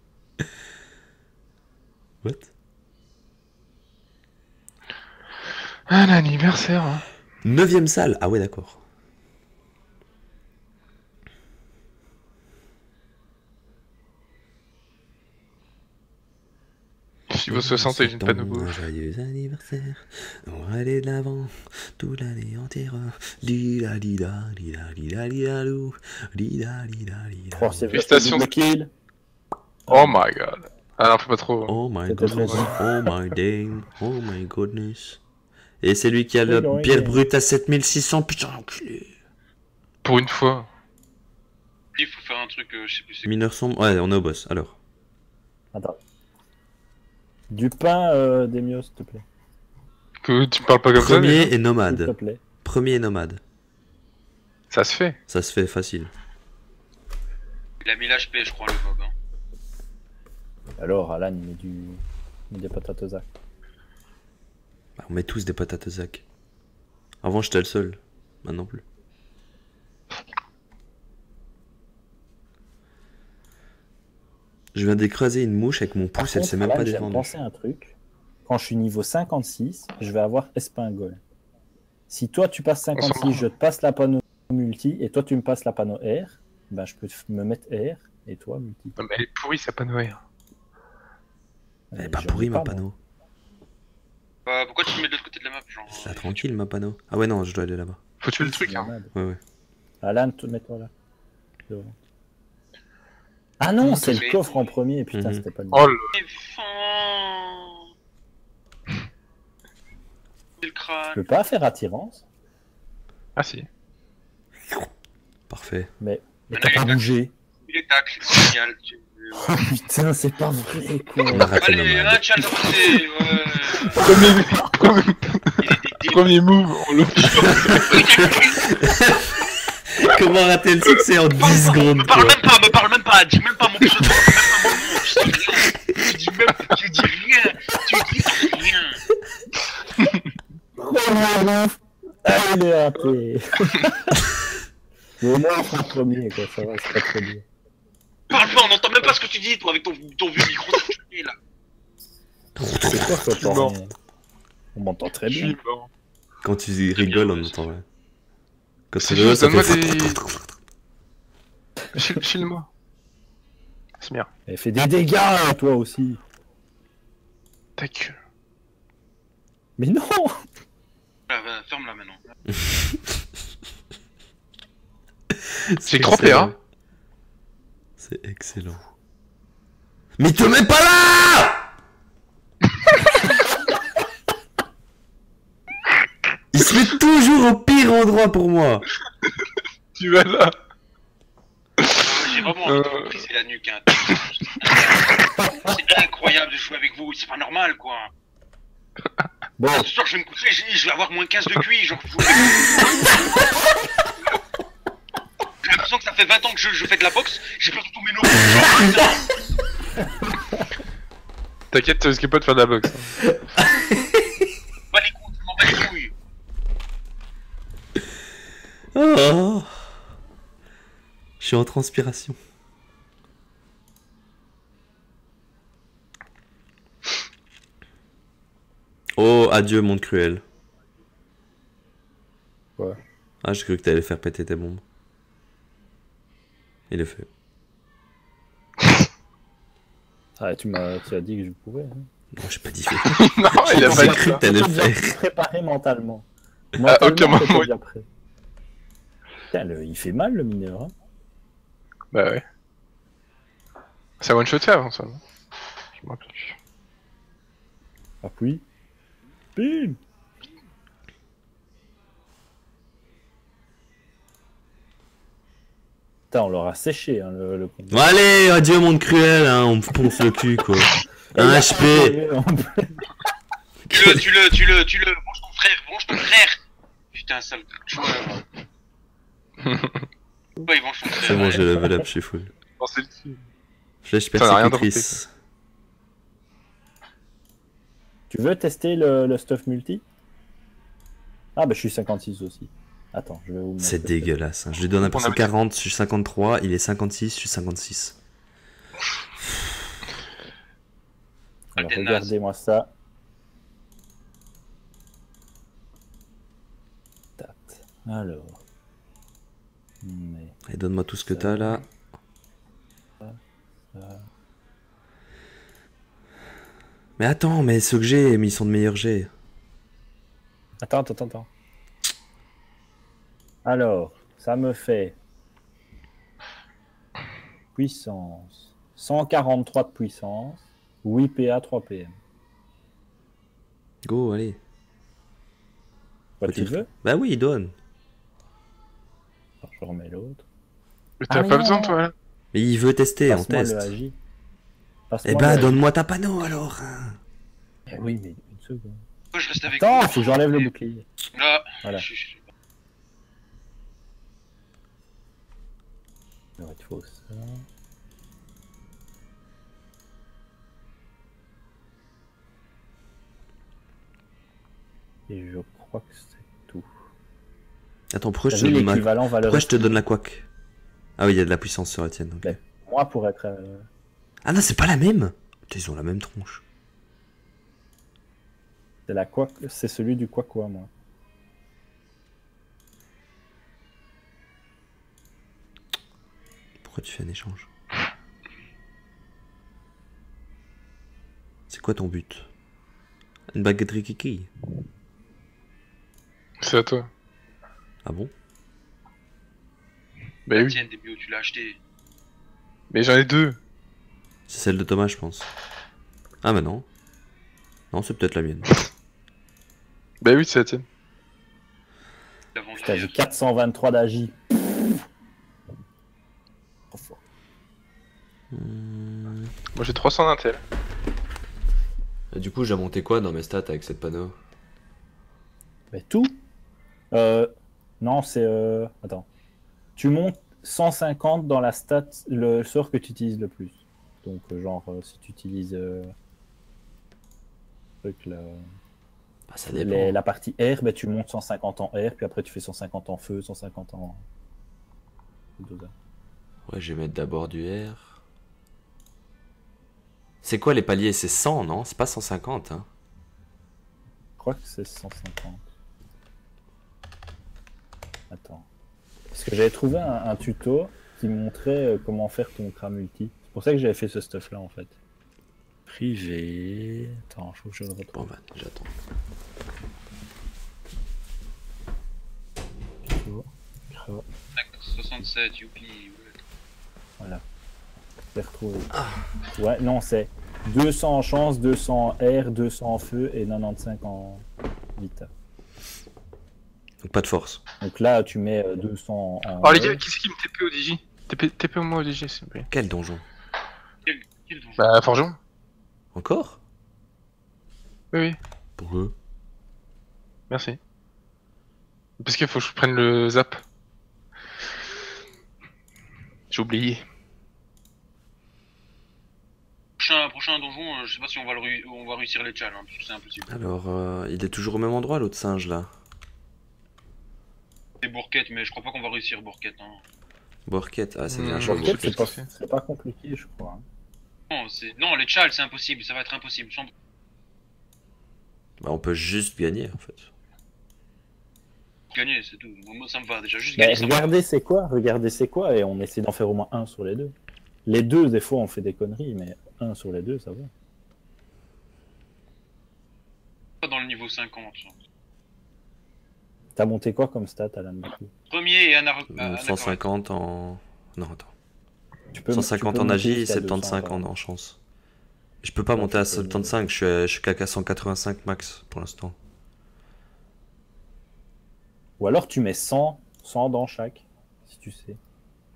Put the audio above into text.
What Un Hein. Neuvième salle. Ah ouais, d'accord. Il vaut 60 et une panne joyeux anniversaire. On va aller de l'avant toute l'année entière. Lida lida lida lida lou. Lida lida lida. Oh, Félicitations. Oh my god. Ah non, fais pas trop. Oh my C'était goodness. plaisir. Oh my damn. Oh my goodness. Et c'est lui qui a pierre oui. brute à 7600. Putain, enculé. Pour une fois. Il faut faire un truc, euh, je sais plus. Mineur sombre. Ouais, on est au boss. Alors. Attends. Du pain, euh, Demios, s'il te plaît. Que tu parles pas comme ça. Premier et S'il te nomade. plaît. Premier et nomade. Ça se fait. Ça se fait facile. Il a mis l'HP, je crois, le mob. Hein. Alors, Alan, il met, du... il met des patates aux actes. Bah, on met tous des patates au sac. Avant, j'étais le seul. Maintenant plus. Je viens d'écraser une mouche avec mon Par pouce, elle contre, s'est même Alan, pas j'ai défendue. pensé à un truc. Quand je suis niveau 56, je vais avoir Espingol. Si toi, tu passes s'en 56, branle. je te passe la panneau multi, et toi, tu me passes la panneau R, ben, je peux me mettre R, et toi, multi. Non, mais elle est pourrie, sa panneau R. Elle est Euh, pas pourrie ma moi. panneau. Euh, pourquoi tu te mets de l'autre côté de la map genre C'est tranquille ma panneau. Ah ouais, non, je dois aller là-bas. Faut tuer le truc, hein. Ouais, ouais. Alan, te- mets-toi là. Devant. Ah non, c'est le coffre en premier, putain, Mhm. c'était pas le Oh le Je crâne. peux pas faire attirance, Ah si. Parfait. mais, t'as pas bougé. Il est tacle, génial. Tu- Oh putain, c'est pas vrai, quoi. On a raté Allez, nomade. un. Premier, premier, move, on le Comment rater le succès en 10 Parle- secondes Me parle même pas, me parle même pas, dis même pas mon pseudo, même pas mon nom, je dis rien. Tu dis même, tu dis rien, tu dis rien. Est raté Mais au moins, on fera premier, quoi, ça va, c'est pas trop dur. Pas, ce que tu dis, toi, avec ton, ton vieux micro d'enculé, là. C'est quoi mort. temps On m'entend très bien. Quand tu rigoles, on entend. Ouais. Quand C'est tu rigoles, ça fait. Chill- Chill-moi. C'est bien. Elle fait des dégâts, toi aussi. Ta gueule. Mais non Ah, va, Ferme-la maintenant. C'est J'ai crampé, excellent. hein. C'est excellent. Mais te mets pas là Il se met toujours au pire endroit pour moi. Tu vas là. J'ai vraiment envie de Euh. la nuque, hein. C'est incroyable de jouer avec vous, c'est pas normal, quoi. Bon, Ce soir, je vais me coucher, je, je vais avoir moins 15 de QI, genre. J'ai l'impression que ça fait 20 ans que je, je fais de la boxe, j'ai perdu tous mes neurones. T'inquiète, tu risques pas de faire de la boxe. pas les couilles, je m'en bats les couilles. Oh Je suis en transpiration. Oh, adieu, monde cruel. Quoi Ah, j'ai cru que t'allais faire péter tes bombes. Il est fait. Ah, tu m'as tu as dit que je pouvais. Hein. Non, j'ai pas dit fait. non, il a pas cru ça. que t'allais le faire. préparé mentalement. À Mentalement, aucun moment, il- prêt. Putain, le- il fait mal le mineur. Hein. Bah ouais. C'est one shot avant ça, non? Je me rappelle plus. Appuie. Bim Putain, on l'aura séché hein, le, le. Bon, allez, adieu, monde cruel, hein, on me ponce le cul, quoi. Un HP Tu le, tu le, tu le, tu le, mange ton frère, mange ton frère. Putain, sale joueur. Ouais, il mange ton frère. C'est bon, j'ai level up, je suis full. Non, c'est le dessus. Flèche Ça persécutrice. Tu veux tester le, le stuff multi? Ah bah je suis 56 aussi. Attends, je vais vous mettre C'est dégueulasse. hein. Je lui donne un perso avait- 40, je suis 53, il est 56, je suis 56. Alors, regardez-moi ça. Tat. Alors. Mais... Et donne-moi tout ce que t'as là. Mais attends, mais ceux que j'ai, mais ils sont de meilleurs jets. Attends, attends, attends. Alors, ça me fait puissance 143 de puissance, 8 PA, 3 PM. Go, allez. Quoi, Faut-il tu veux? Bah oui, il donne. Alors, Je remets l'autre. Mais Ah, t'as pas non. besoin, toi, Mais il veut tester en Passe-moi le test. AJ. Eh bah, le- donne-moi ta panneau alors. Eh oui, mais une seconde. Pourquoi je reste avec Attends, faut que j'enlève le bouclier. Là, Voilà. je- je- Alors, il faut ça. Et je crois que c'est tout. Attends, pourquoi je, te donne ma... pourquoi je te donne la quack Ah oui, il y a de la puissance sur la tienne. ok. Ouais. Moi, pour être. euh, Ah non, c'est pas la même Putain, Ils ont la même tronche. C'est la C'est celui du quoi quoi, moi. Pourquoi tu fais un échange? C'est quoi ton but? Une baguette Rikiki C'est à toi. Ah bon? Bah oui. Tiens, début, tu l'as acheté. Mais j'en ai deux. C'est celle de Thomas, je pense. Ah bah non. Non, c'est peut-être la mienne. Bah oui, c'est la tienne. Putain, j'ai hier. 423 d'agi. Trop fort. Hmm. Moi j'ai 300 d'intel. Et Du coup, j'ai monté quoi dans mes stats avec cette panneau Mais tout? Euh, Non, c'est. Euh... Attends. Tu montes 150 dans la stat, le sort que tu utilises le plus. Donc, euh, genre, euh, si tu utilises. Euh... truc, là, Bah ça dépend. les- la partie air, ben, tu montes 150 en air, puis après tu fais 150 en feu, 150 en. Ouais, je vais mettre d'abord du R. C'est quoi les paliers? C'est 100, non? C'est pas 150, hein Je crois que c'est 150. Attends. Parce que j'avais trouvé un, un tuto qui montrait euh, comment faire ton cram multi. C'est pour ça que j'avais fait ce stuff là en fait. Privé. Attends, faut que je le Bon retrouve. bah, j'attends. Tuto. Cra- 67, youpi. Voilà. Ouais, non, c'est 200 en chance, 200 en air, 200 en feu et 95 en vita. Donc pas de force. Donc là, tu mets euh, 200 en. Oh les gars, qui c'est qui me TP au DJ TP, TP au moi au DJ s'il vous plaît. Quel donjon? Quel donjon? Bah Forgeon Encore? Oui oui. Pour eux Merci. Parce qu'il faut que je prenne le zap. J'ai oublié. Prochain, prochain donjon, euh, je sais pas si on va, le on va réussir les chals, hein, parce que c'est impossible. Alors, euh, il est toujours au même endroit, l'autre singe, là. C'est Bourquette, mais je crois pas qu'on va réussir Bourquette. Hein. Borquette, ah, c'est bien Hmm. Bourquette, Bourquette, c'est pas, c'est- c'est pas compliqué, je crois. Non, c'est- non, les chals, c'est impossible, ça va être impossible. Sans- Bah, on peut juste gagner, en fait. Gagner, c'est tout. Moi, ça me va déjà. Juste Mais gagner, regardez c'est quoi, regardez c'est quoi, et on essaie d'en faire au moins un sur les deux. Les deux, des fois, on fait des conneries, mais un sur les deux, ça va. Pas dans le niveau 50. T'as monté quoi comme stat, Alan du coup? Premier et anar... Euh, ah, 150 en... Non, attends. tu peux, 150 tu peux en agi et jusqu'à 75 200, en, en chance. Je peux pas Ouais, monter à tu peux- 75, je suis, à- je suis qu'à 185 max pour l'instant. Ou alors tu mets 100, 100 dans chaque, si tu sais.